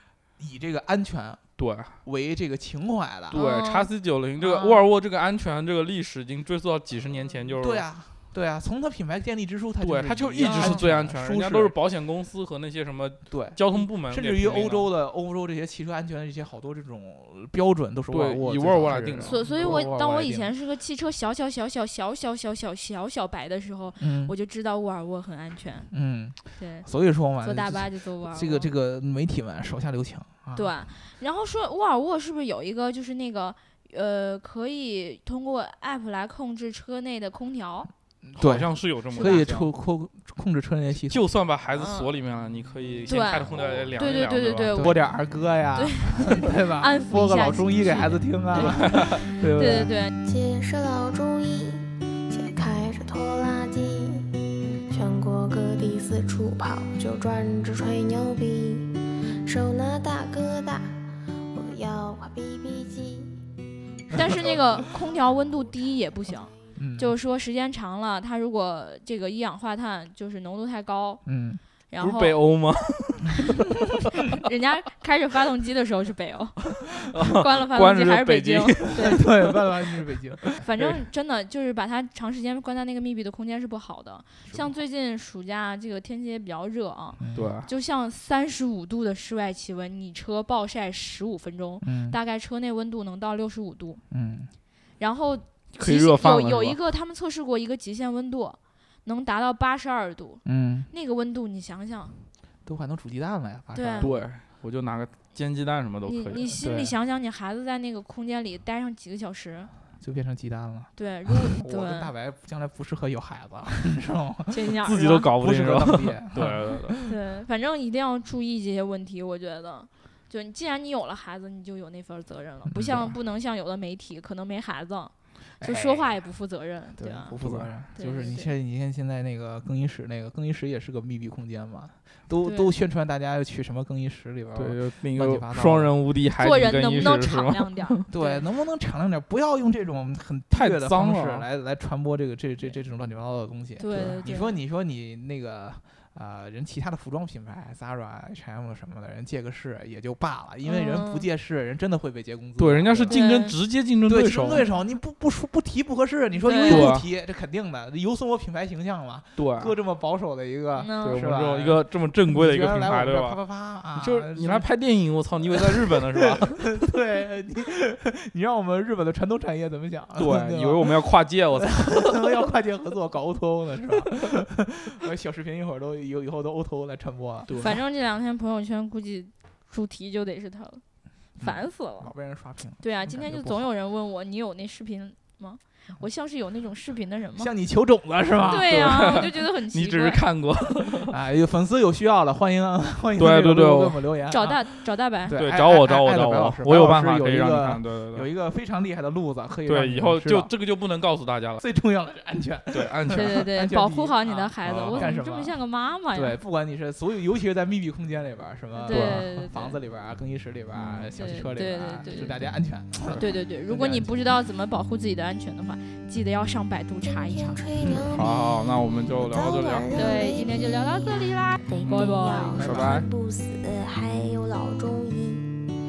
以这个安全对啊为这个情怀的。对，叉 C 九零这个啊沃尔沃这个安全这个历史已经追溯到几十年前，就是对啊，对啊，从它品牌建立之初，它对，它它就一一直是样最安的全，人舒家适都是保险公司和那些什么对。交通部门甚给至于评定欧的洲的欧洲这些汽车安全的这些好多这种标准都是沃尔对沃以最沃尔早沃来开始定的所所以沃我尔沃当我来以定前是个汽车小小小小小小小小小小小白的时候，嗯我就知道沃尔沃很安全。嗯，对，所以说嘛，坐大这巴就坐沃尔沃。这个这个媒体们手下留情啊，对，然后说沃尔沃是不是有一个就是那个呃，可以通过 app 来控制车内的空调？对好像是有这么可以抽。抽控控制车内系统，就算把孩子锁里面了，你可以先对开着空调也凉对一对凉，对对吧对，播点儿歌呀， 对吧？安抚播一下个老情中医给绪孩子听啊， 对不对对对，解是老中医，解开是拖拉机，全国各地四处跑，就专治吹牛逼。手拿大哥大，我要画 BB 机。但是那个空调温度低也不行，嗯就是说时间长了，它如果这个一氧化碳就是浓度太高， 嗯，然不是后北欧吗？人家开着发动机的时候是北欧，关了发关动机着还是是北京。对，半完就是北京， 反正真的就是把它长时间关在那个密闭的空间是不好的。 像最近暑假这个天气也比较热啊，嗯对，就像三十五度的室外气温，你车暴晒十五分钟，嗯大概车内温度能到六十五度。嗯，然后可以极限热饭了有是有吧一个他们测试过一个极限温度，能达到八十二度。嗯，那个温度你想想，都还能煮鸡蛋了呀，发对烧啊对，我就拿个煎鸡蛋什么都你可你以。心里对想想，你孩子在那个空间里待上几个小时？就变成鸡蛋了。对， 如果我跟大对，白将来不适合有孩子，你知道吗？这样自己都搞不不定适是合吧？当爹。对对对对，对，反正一定要注意这些问题，我觉得。就你既然你有了孩子，你就有那份儿责任了，不嗯像对不能像有的媒体可能没孩子， 就哎说话也不负责任，啊对吧不？负责任。对就是对你对现在你看现在那个更衣室，那个更衣室也是个密闭空间嘛，都对都宣传大家要去什么更衣室里边儿。对，就另一乱七个八糟双人无敌海做景人更能衣不能室是敞吗？亮点 儿？对，能不能敞亮点儿？不要用这种很太低劣的脏方式了来来传播这个这这这种乱七八糟的东西。对对对，你说你说你那个呃，人其他的服装品牌 Zara、H&M 什么的，人借个势也就罢了，因为人不嗯借势，人真的会被结工资的。对，人家是吧竞争对直接竞争对竞手争。对手，你不不说不提不合适，你说对优衣对啊库提，这肯定的，有损我品牌形象嘛。对，哥这么保守的一个，对我嗯们是这吧种一个这么正规的一个你居然来品我们牌，对这儿啪啪吧？啪啊！就是你来拍电影，我操，你以为在日本呢是吧？ 对你，你让我们日本的传统产业怎么想？对，以为吧我们要跨界，我操！他们要跨界合作搞 O to O 呢，是吧？ 呃小视频一会儿都以以后都 O to O 来传播了，反正这两天朋友圈估计主题就得是它了，烦死老了。被人刷屏。对啊，嗯今感天觉就不总好嗯有人问我，你有那视频吗？我像是有那种视频的人吗？向你求种子是吧？对呀，我就觉得 很你奇只是怪。看过，哎，有粉丝有需要了，欢迎欢迎对这个对对给我我们留言啊，哎找大找大白，对对，爱找我爱找我爱的找白老我师，我白有老办师法可以一让你个看，对对有对。一个非常厉害的路子可以让对，你以后知就道这个就不能告诉大家了。最重要的是安全。对，安对全。对对 安，全保第护一好你的啊孩子。啊我怎干么什这么么像个妈妈对，哎呀？不管你是所有，尤其是在密闭空间里边儿，什么对对对房子里边儿啊、更衣室里边儿啊、小汽车里边儿啊，对对对对就大家安全。对对对，如果你不知道怎么保护自己的安全的话，记得要上百度查一查天。吹牛逼，嗯好好，好那我们就聊到这里啊，对，今天就聊到这里啦。得拜拜嗯要拜是拜恨不死，还有老中医，